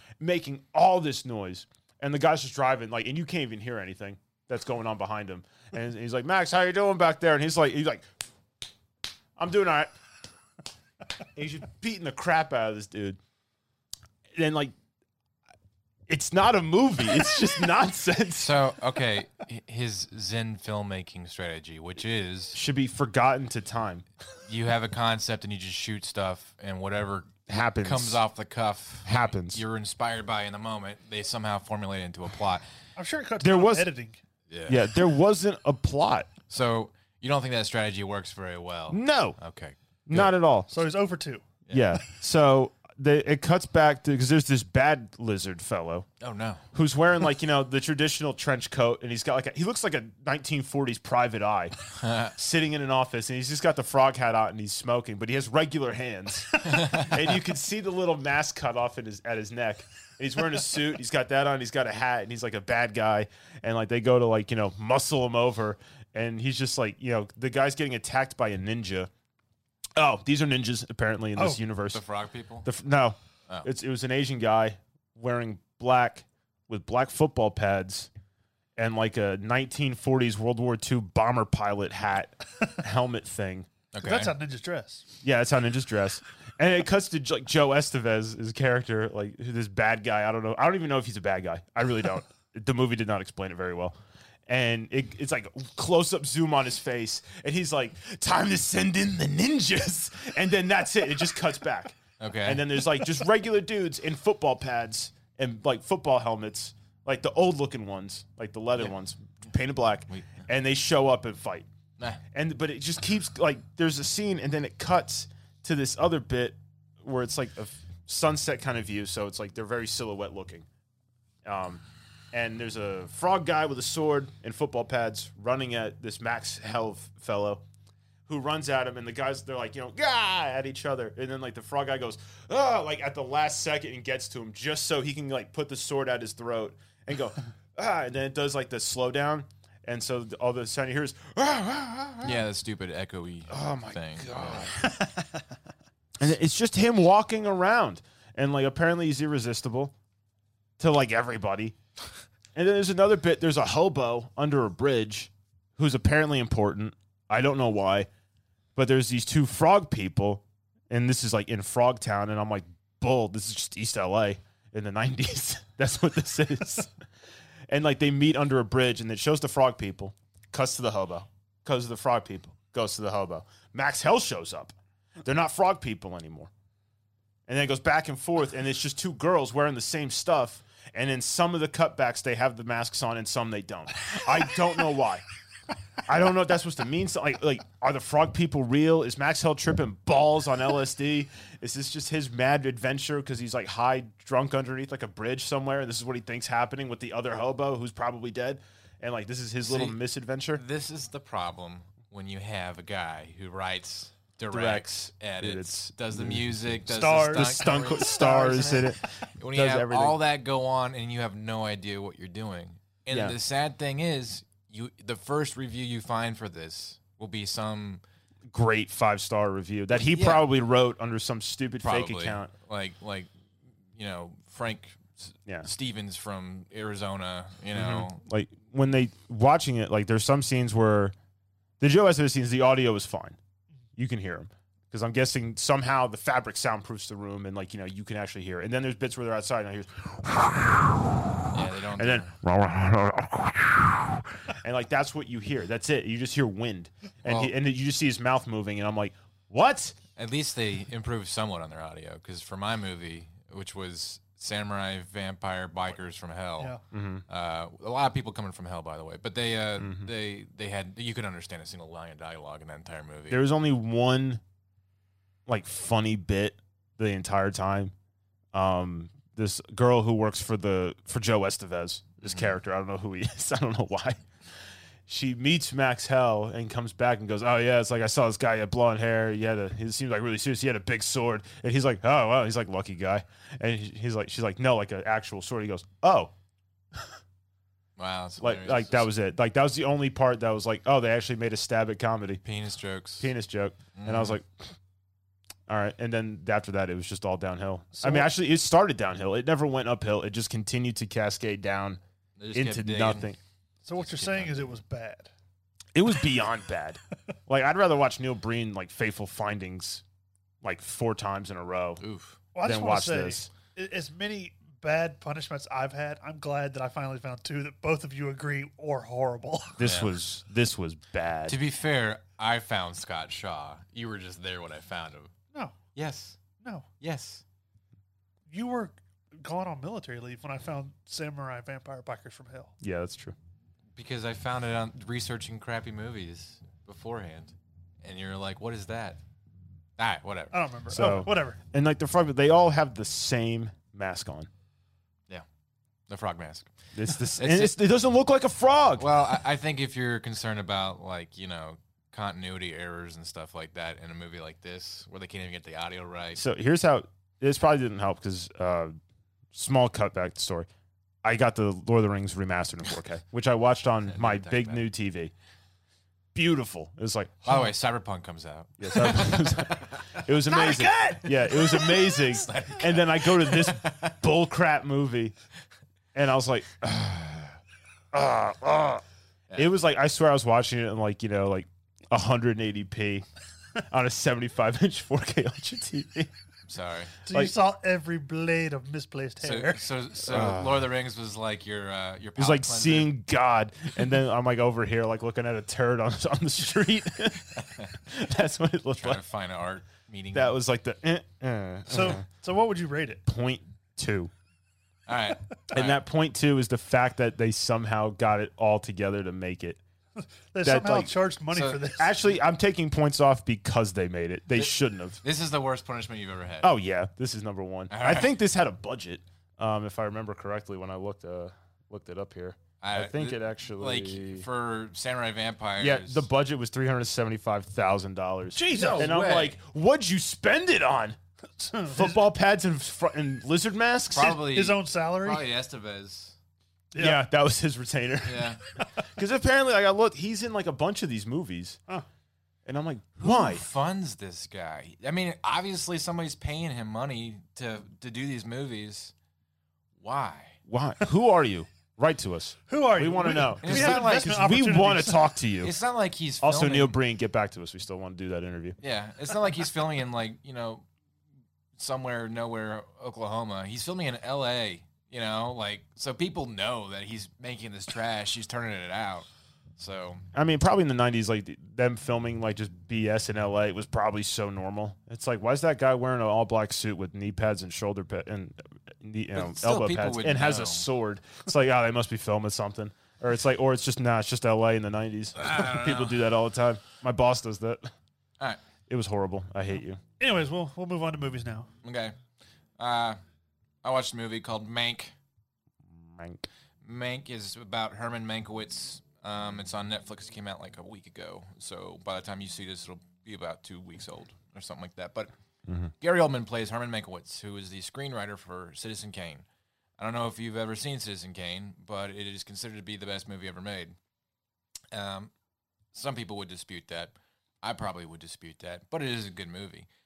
making all this noise and the guy's just driving like and you can't even hear anything that's going on behind him and he's like max how you doing back there and he's like he's like i'm doing all right and he's just beating the crap out of this dude and then like it's not a movie it's just nonsense So okay, h- his Zen filmmaking strategy, which is should be forgotten to time you have a concept and you just shoot stuff and whatever happens comes off the cuff happens you're inspired by in the moment they somehow formulate into a plot. I'm sure it cut There there was- was editing. yeah there wasn't a plot So you don't think that strategy works very well? no Okay. not at all So he's over two. Yeah. So they, it cuts back to because there's this bad lizard fellow Oh no. who's wearing like you know the traditional trench coat and he's got like a, he looks like a 1940s private eye sitting in an office and he's just got the frog hat on and he's smoking but he has regular hands and you can see the little mask cut off in his, at his neck and he's wearing a suit he's got that on he's got a hat and he's like a bad guy and like they go to like you know muscle him over and he's just like you know the guy's getting attacked by a ninja oh these are ninjas apparently in this Oh, universe The frog people. the f- no, Oh. it's it was an Asian guy wearing black with black football pads and like a 1940s World War II bomber pilot hat helmet thing. okay. That's how ninjas dress. Yeah, that's how ninjas dress. And it cuts to like Joe Estevez, his character, like who- this bad guy. I don't know. I don't even know if he's a bad guy. I really don't. the movie did not explain it very well. And it, it's like close up zoom on his face, and he's like, "Time to send in the ninjas." And then that's it. It just cuts back. Okay. And then there's like just regular dudes in football pads and like football helmets, like the old looking ones, like the leather ones, painted black, We- and they show up and fight Nah. and but it just keeps like there's a scene and then it cuts to this other bit where it's like a f- sunset kind of view so it's like they're very silhouette looking um and there's a frog guy with a sword and football pads running at this max health fellow who runs at him and the guys they're like you know Gah! at each other and then like the frog guy goes ah like at the last second and gets to him just so he can like put the sword at his throat and go ah and then it does like the slowdown and so th- all the sound you hear is ah, ah, ah, ah. Yeah, the stupid echoey Oh my thing. god! and it's just him walking around, and like apparently he's irresistible to like everybody. And then there's another bit. There's a hobo under a bridge who's apparently important. I don't know why, but there's these two frog people, and this is like in Frog Town, and I'm like, bull. This is just East LA in the '90s. That's what this is. and like they meet under a bridge, and it shows the frog people, cuts to the hobo, cuts to the frog people, goes to the hobo. Max Hell shows up. They're not frog people anymore. And then it goes back and forth, and it's just two girls wearing the same stuff. And in some of the cutbacks, they have the masks on, and some they don't. I don't know why. I don't know if that's supposed to mean something. Like, like, are the frog people real? Is Max Hell tripping balls on LSD? Is this just his mad adventure because he's like high drunk underneath like a bridge somewhere, and this is what he thinks happening with the other hobo who's probably dead, and like this is his little See, misadventure? This is the problem when you have a guy who writes, Directs, directs, edits, edits, does the music, does Stars. the The stunt, stunk coordination. stars in it. When you does have everything. all that go on and you have no idea what you're doing. And Yeah. the sad thing is, you the first review you find for this will be some great five star review that he Yeah. probably wrote under some stupid probably fake account. like like you know Frank S- Yeah. Mm-hmm. Stevens from Arizona. You know, Like when they watching it, like there's some scenes where the Joe Estevez scenes, the audio is fine. You can hear him because I'm guessing somehow the fabric soundproofs the room and like you know you can actually hear. It. And then there's bits where they're outside and I hear yeah, they don't. and then do- and like that's what you hear. That's it. You just hear wind and he, Well- and you just see his mouth moving and I'm like, what? At least they improved somewhat on their audio because for my movie, which was Samurai Vampire Bikers from Oh. Hell, uh, a lot of people coming from hell, by the way, but they uh, Mm-hmm. they they had you could understand a single line of dialogue in that entire movie. There was only one like funny bit the entire time. Um, this girl who works for the for Joe Estevez, this character, I don't know who he is, I don't know why. She meets Max Hell and comes back and goes, "Oh yeah, it's like I saw this guy he had blonde hair. He had a he seemed like really serious. He had a big sword." And he's like, "Oh wow, he's like lucky guy." And he- he's like, "She's like, no, like an actual sword." He goes, "Oh, wow, it's like hilarious. like that was it. Like that was the only part that was like, oh, they actually made a stab at comedy." penis jokes. penis joke, and I was Mhm. like, all right. And then after that, it was just all downhill. So- I mean, actually, it started downhill. It never went uphill. It just continued to cascade down They just kept into digging. nothing. So what you're keep saying on is it was bad. It was beyond bad. Like I'd rather watch Neil Breen like Faithful Findings like four times in a row Oof. Well, I just than want watch to say, this. a- as many bad punishments I've had, I'm glad that I finally found two that both of you agree are horrible. This Yeah. was this was bad. To be fair, I found Scott Shaw. You were just there when I found him. no, Yes, no, yes. you were gone on military leave when I found Samurai Vampire Bikers from Hell. yeah, that's true. Because I found it on researching crappy movies beforehand, and you're like, "What is that?" All right, whatever. I don't remember. So- oh, whatever. And like the frog, they all have the same mask on. The frog mask. It's this, It's and it's, just- it doesn't look like a frog. Well, I, I think if you're concerned about like you know continuity errors and stuff like that in a movie like this, where they can't even get the audio right. So here's how this probably didn't help because uh, small cutback to story. I got the Lord of the Rings remastered in 4K, which I watched on didn't my talk big about new TV. Beautiful. It was like, By the way, Cyberpunk comes out. Yes, I- it was amazing. Yeah, it was amazing. and then I go to this bullcrap movie, and I was like, ah, ah. it was like I swear I was watching it in like you know like 180p on a 75 inch 4K Ultra TV. Sorry. So you like- saw every blade of misplaced So hair. so so Uh. Lord of the Rings was like your uh, your. It was like seeing God, and then I'm like over here like looking at a turd on on the street. That's what it looked trying like. to find an art meeting. That was like the eh, eh, So, eh, so what would you rate it? point two. all right. And that point two is the fact that they somehow got it all together to make it. They That, somehow like- charged money So- for this. Actually, I'm taking points off because they made it. They shouldn't have. This is the worst punishment you've ever had. Oh yeah, this is number one. All I right. think this had a budget, um, if I remember correctly when I looked uh, looked it up here. I, think th- it actually like for Samurai Vampires. yeah, the budget was three hundred seventy five thousand dollars. Jesus. and I'm way. like, what'd you spend it on? his, Football pads and, fr- and lizard masks. probably his own salary. probably Estevez. Yeah. that was his retainer. Yeah. Because apparently, like I looked, he's in like a bunch of these movies, Huh. and I'm like, why? Who funds this guy? I mean, obviously somebody's paying him money to to do these movies. Why? Why? Who are you? Write to us. Who are you? We want to know. It's We have not like- investment We opportunities. want to talk to you. It's not like he's Also, filming- Neil Breen, get back to us. We still want to do that interview. Yeah, it's not like he's filming in like you know somewhere nowhere Oklahoma. He's filming in L.A. You know, like so people know that he's making this trash. He's turning it out. So I mean, probably in the '90s, like them filming like just BS in LA was probably so normal. It's like, why is that guy wearing an all black suit with knee pads and shoulder pa- and uh, knee, you know, still, elbow people pads would and has know. a sword? It's like, oh, they must be filming something, or it's like, or it's just nah, it's just LA in the '90s. I don't People know. do that all the time. My boss does that. all right, It was horrible. I hate you. Anyways, we'll we'll move on to movies now. okay. Uh, I watched a movie called Mank. Mank. Mank is about Herman Mankiewicz. Um, it's on Netflix. It came out like a week ago. So by the time you see this, it'll be about two weeks old or something like that. But Gary Oldman plays Herman Mankiewicz, who is the screenwriter for Citizen Kane. I don't know if you've ever seen Citizen Kane, but it is considered to be the best movie ever made. Um, some people would dispute that. I probably would dispute that, but it is a good movie.